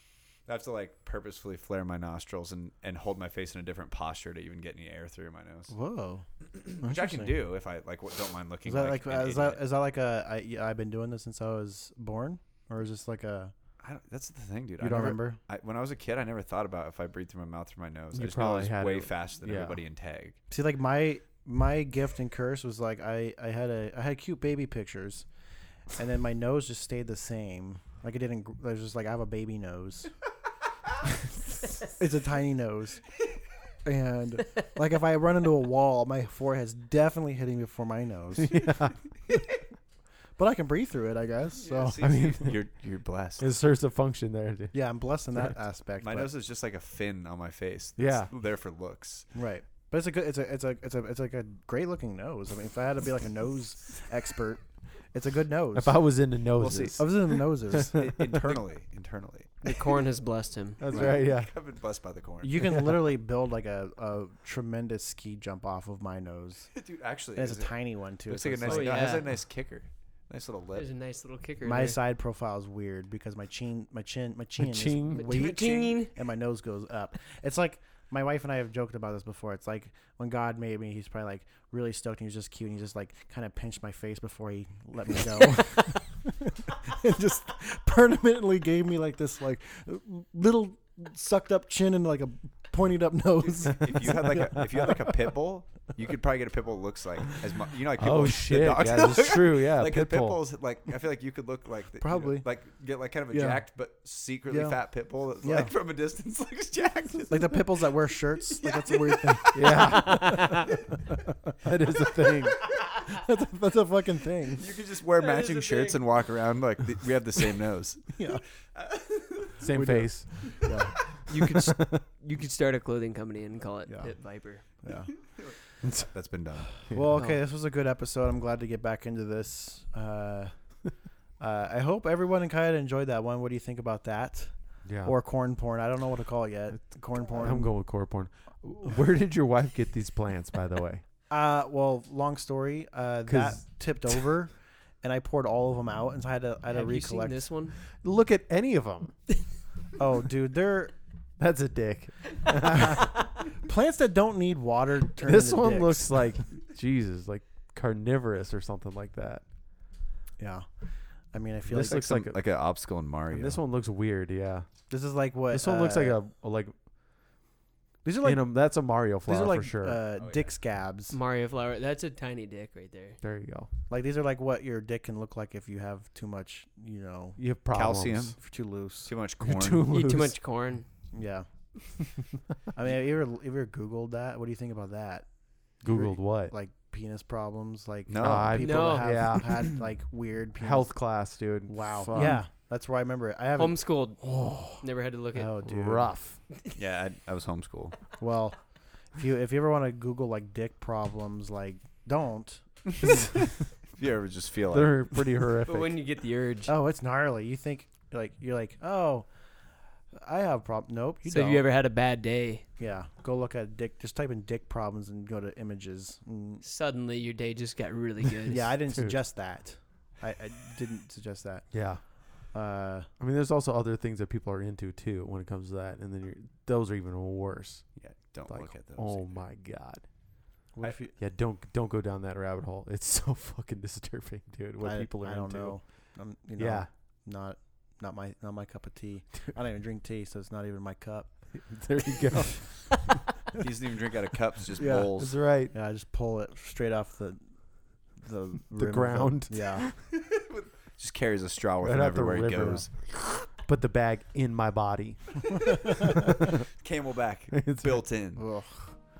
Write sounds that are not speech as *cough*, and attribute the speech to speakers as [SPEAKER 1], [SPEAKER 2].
[SPEAKER 1] I have to like purposefully flare my nostrils and, and hold my face in a different posture to even get any air through my nose,
[SPEAKER 2] Whoa.
[SPEAKER 1] *clears throat* which I can
[SPEAKER 2] Interesting.
[SPEAKER 1] do if I like w- don't mind looking
[SPEAKER 2] Is that
[SPEAKER 1] like,
[SPEAKER 2] like,
[SPEAKER 1] an
[SPEAKER 2] uh, is that
[SPEAKER 1] idiot.
[SPEAKER 2] is that like a I yeah, I've been doing this since I was born, or is this like a
[SPEAKER 1] I don't, that's the thing, dude.
[SPEAKER 2] you
[SPEAKER 1] I
[SPEAKER 2] don't
[SPEAKER 1] never-
[SPEAKER 2] remember?
[SPEAKER 1] I, when I was a kid, I never thought about if I breathed through my mouth through my nose. I
[SPEAKER 3] You
[SPEAKER 1] just probably
[SPEAKER 3] probably had
[SPEAKER 1] way
[SPEAKER 3] it.
[SPEAKER 1] faster than
[SPEAKER 3] Yeah.
[SPEAKER 1] everybody in tag.
[SPEAKER 2] See, like my my gift and curse was like I I had a I had cute baby pictures, and then my nose just stayed the same. Like it didn't. gr- I was just like I have a baby nose. it's a tiny nose, and like if I run into a wall, my forehead's definitely hitting before my nose.
[SPEAKER 1] *laughs*
[SPEAKER 2] but I can breathe through it, I guess. So yeah,
[SPEAKER 3] I mean,
[SPEAKER 1] you're you're blessed.
[SPEAKER 3] it serves a function there, dude.
[SPEAKER 2] I'm blessed in that aspect.
[SPEAKER 1] *laughs* My
[SPEAKER 2] but-
[SPEAKER 1] nose is just like a fin on my face.
[SPEAKER 3] Yeah.
[SPEAKER 1] It's there for
[SPEAKER 2] *laughs*
[SPEAKER 1] looks.
[SPEAKER 2] Right. But it's a good. It's a. It's a. It's a. It's like a great looking nose. I mean, if I had to be like a nose expert, it's a good nose.
[SPEAKER 3] If I was into
[SPEAKER 1] see.
[SPEAKER 3] noses,
[SPEAKER 2] I was in the
[SPEAKER 1] *laughs*
[SPEAKER 2] noses.
[SPEAKER 1] I- internally, internally.
[SPEAKER 4] The corn has blessed
[SPEAKER 2] *laughs*
[SPEAKER 4] him.
[SPEAKER 3] that's right. Yeah,
[SPEAKER 1] I've been blessed by the corn,
[SPEAKER 2] You can literally build like a, a tremendous ski jump off of my nose.
[SPEAKER 1] dude. Actually,
[SPEAKER 2] And it's a
[SPEAKER 1] is it-
[SPEAKER 2] tiny one too.
[SPEAKER 1] Looks
[SPEAKER 2] so
[SPEAKER 1] like a
[SPEAKER 2] it's
[SPEAKER 1] nice.
[SPEAKER 4] Oh,
[SPEAKER 1] no, it has
[SPEAKER 4] yeah.
[SPEAKER 1] a nice kicker, nice little lip.
[SPEAKER 4] There's a eh? nice little kicker.
[SPEAKER 2] my
[SPEAKER 4] there.
[SPEAKER 2] side profile is weird because my chin, my chin, my chin,
[SPEAKER 3] chin.
[SPEAKER 2] is
[SPEAKER 3] My
[SPEAKER 2] way
[SPEAKER 4] Ding.
[SPEAKER 2] and my nose goes up. It's like my wife and I have joked about this before. It's like when God made me, he's probably like really stoked and he's just cute and he just like kind of pinched my face before he let me go. *laughs* and just permanently gave me like this like little sucked up chin and like a pointed up nose.
[SPEAKER 1] if you had like a if you had like a pit bull, you could probably get a pit bull that looks like as much. You know, like people,
[SPEAKER 3] Oh,
[SPEAKER 1] *laughs* the
[SPEAKER 3] shit.
[SPEAKER 1] dogs-
[SPEAKER 3] Yeah, that's true. Yeah,
[SPEAKER 1] *laughs* like the
[SPEAKER 3] pit
[SPEAKER 1] pit
[SPEAKER 3] bull.
[SPEAKER 1] bulls. Like I feel like you could look like the, you know,
[SPEAKER 2] Probably.
[SPEAKER 1] like get like kind of a
[SPEAKER 2] Yeah.
[SPEAKER 1] jacked but secretly
[SPEAKER 2] Yeah.
[SPEAKER 1] fat pit bull. That's
[SPEAKER 2] Yeah.
[SPEAKER 1] like *laughs* from a distance looks jacked.
[SPEAKER 2] like the pipples that wear shirts. Like that's a weird thing.
[SPEAKER 3] *laughs* yeah, that is a thing.
[SPEAKER 2] *laughs* That's a, that's a fucking thing.
[SPEAKER 1] *laughs* you could just wear
[SPEAKER 4] That is
[SPEAKER 1] matching
[SPEAKER 4] the
[SPEAKER 1] shirts
[SPEAKER 4] thing.
[SPEAKER 1] and walk around like th- we have the same nose.
[SPEAKER 2] Yeah.
[SPEAKER 3] Same
[SPEAKER 2] We do.
[SPEAKER 3] face.
[SPEAKER 2] *laughs* Yeah.
[SPEAKER 4] *laughs* You
[SPEAKER 2] *laughs*
[SPEAKER 4] could s- you could start a clothing company and call it
[SPEAKER 2] Yeah.
[SPEAKER 4] Pit Viper.
[SPEAKER 2] Yeah.
[SPEAKER 1] That's been done.
[SPEAKER 2] Well,
[SPEAKER 4] No.
[SPEAKER 2] okay, this was a good episode. I'm glad to get back into this. Uh, uh, I hope everyone in Kaya enjoyed that one. What do you think about that?
[SPEAKER 3] Yeah.
[SPEAKER 2] Or corn porn? I don't know what to call it yet. Corn porn.
[SPEAKER 3] I'm going with core porn. Where did your wife get these plants, by the
[SPEAKER 2] *laughs*
[SPEAKER 3] way?
[SPEAKER 2] Uh, well, long story. Uh,
[SPEAKER 3] *laughs*
[SPEAKER 2] that
[SPEAKER 3] 'Cause-
[SPEAKER 2] tipped over, and I poured all of them out, and so I had to I had to
[SPEAKER 4] Have you seen
[SPEAKER 2] recollect.
[SPEAKER 4] this
[SPEAKER 2] *laughs*
[SPEAKER 4] one?
[SPEAKER 3] Look at any of them.
[SPEAKER 2] Oh, dude, they're
[SPEAKER 3] That's a dick.
[SPEAKER 2] plants that don't need
[SPEAKER 3] *laughs*
[SPEAKER 2] water. Turn
[SPEAKER 3] this
[SPEAKER 2] into
[SPEAKER 3] one
[SPEAKER 2] dicks.
[SPEAKER 3] looks like
[SPEAKER 2] *laughs*
[SPEAKER 3] Jesus, like carnivorous or something like that.
[SPEAKER 2] Yeah. I mean, I feel
[SPEAKER 3] This
[SPEAKER 2] like
[SPEAKER 3] looks like
[SPEAKER 1] some-
[SPEAKER 3] a-
[SPEAKER 1] like an obstacle in Mario.
[SPEAKER 3] And this one looks weird. Yeah.
[SPEAKER 2] this is like what
[SPEAKER 3] this one looks like
[SPEAKER 2] uh,
[SPEAKER 3] a like.
[SPEAKER 2] these are
[SPEAKER 3] Like,
[SPEAKER 2] like
[SPEAKER 3] in a, that's a Mario flower
[SPEAKER 2] these are like
[SPEAKER 3] for sure.
[SPEAKER 2] uh, dick scabs.
[SPEAKER 4] Mario Flower. That's a tiny dick right
[SPEAKER 2] *laughs*
[SPEAKER 4] there.
[SPEAKER 3] there you go.
[SPEAKER 2] Like these are like what your dick can look like if you have too much, you know,
[SPEAKER 3] You have problems.
[SPEAKER 1] Calcium.
[SPEAKER 2] if you're too loose.
[SPEAKER 1] Too much
[SPEAKER 3] *laughs* You're
[SPEAKER 1] corn.
[SPEAKER 3] too
[SPEAKER 4] Eat
[SPEAKER 3] loose.
[SPEAKER 4] too much corn.
[SPEAKER 2] Yeah. I mean, have you ever have you ever Googled that? What do you think about that?
[SPEAKER 3] Googled what?
[SPEAKER 2] Like penis problems, like
[SPEAKER 1] No.
[SPEAKER 3] Oh, I-
[SPEAKER 2] people
[SPEAKER 4] No.
[SPEAKER 2] that have
[SPEAKER 3] Yeah.
[SPEAKER 2] had like weird penis.
[SPEAKER 3] Health class, dude.
[SPEAKER 2] Wow.
[SPEAKER 3] Fuck.
[SPEAKER 2] Yeah, that's where I remember it. I haven't.
[SPEAKER 4] Homeschooled. Never had to look at.
[SPEAKER 2] *gasps* oh, dude.
[SPEAKER 3] Rough.
[SPEAKER 1] yeah, I, I was homeschooled.
[SPEAKER 2] Well, if you if you ever want to Google like dick problems, like don't.
[SPEAKER 1] If you ever just feel like *laughs*
[SPEAKER 3] They're pretty horrific.
[SPEAKER 4] But when you get the urge.
[SPEAKER 2] Oh, it's gnarly. You think like you're like oh, I have problem. Nope. You
[SPEAKER 4] so
[SPEAKER 2] don't.
[SPEAKER 4] have you ever had a bad day?
[SPEAKER 2] Yeah, go look at dick. Just type in dick problems and go to images. Mm.
[SPEAKER 4] Suddenly your day just got
[SPEAKER 2] *laughs*
[SPEAKER 4] really good.
[SPEAKER 2] Yeah, I didn't
[SPEAKER 3] Dude.
[SPEAKER 2] suggest that. I, I didn't suggest that.
[SPEAKER 3] yeah.
[SPEAKER 2] Uh,
[SPEAKER 3] I mean, there's also other things that people are into too when it comes to that, and then you're, those are even worse.
[SPEAKER 1] yeah, don't
[SPEAKER 3] Like,
[SPEAKER 1] look at those.
[SPEAKER 3] oh my god.
[SPEAKER 2] what
[SPEAKER 1] I-
[SPEAKER 2] if you,
[SPEAKER 3] Yeah, don't don't go down that rabbit hole. It's *laughs* so fucking disturbing, dude. What
[SPEAKER 2] I,
[SPEAKER 3] people are
[SPEAKER 2] I don't
[SPEAKER 3] into.
[SPEAKER 2] know. I'm, you know,
[SPEAKER 3] yeah,
[SPEAKER 2] not not my not my cup
[SPEAKER 3] *laughs*
[SPEAKER 2] of tea. I don't even drink tea, so it's not even my cup.
[SPEAKER 3] there you go.
[SPEAKER 1] He doesn't even drink out of cups,
[SPEAKER 3] *laughs*
[SPEAKER 1] just
[SPEAKER 3] yeah,
[SPEAKER 1] bowls.
[SPEAKER 3] that's right.
[SPEAKER 2] Yeah, I just pull it straight off the
[SPEAKER 3] *laughs*
[SPEAKER 2] the rim of
[SPEAKER 3] ground. *laughs*
[SPEAKER 2] *laughs* yeah,
[SPEAKER 1] Just carries a straw with
[SPEAKER 3] Right
[SPEAKER 1] him
[SPEAKER 3] out the
[SPEAKER 1] everywhere he
[SPEAKER 3] river.
[SPEAKER 1] goes.
[SPEAKER 3] Put the bag in my body.
[SPEAKER 1] Camelback,
[SPEAKER 3] *laughs* It's-
[SPEAKER 1] built in.
[SPEAKER 2] Ugh,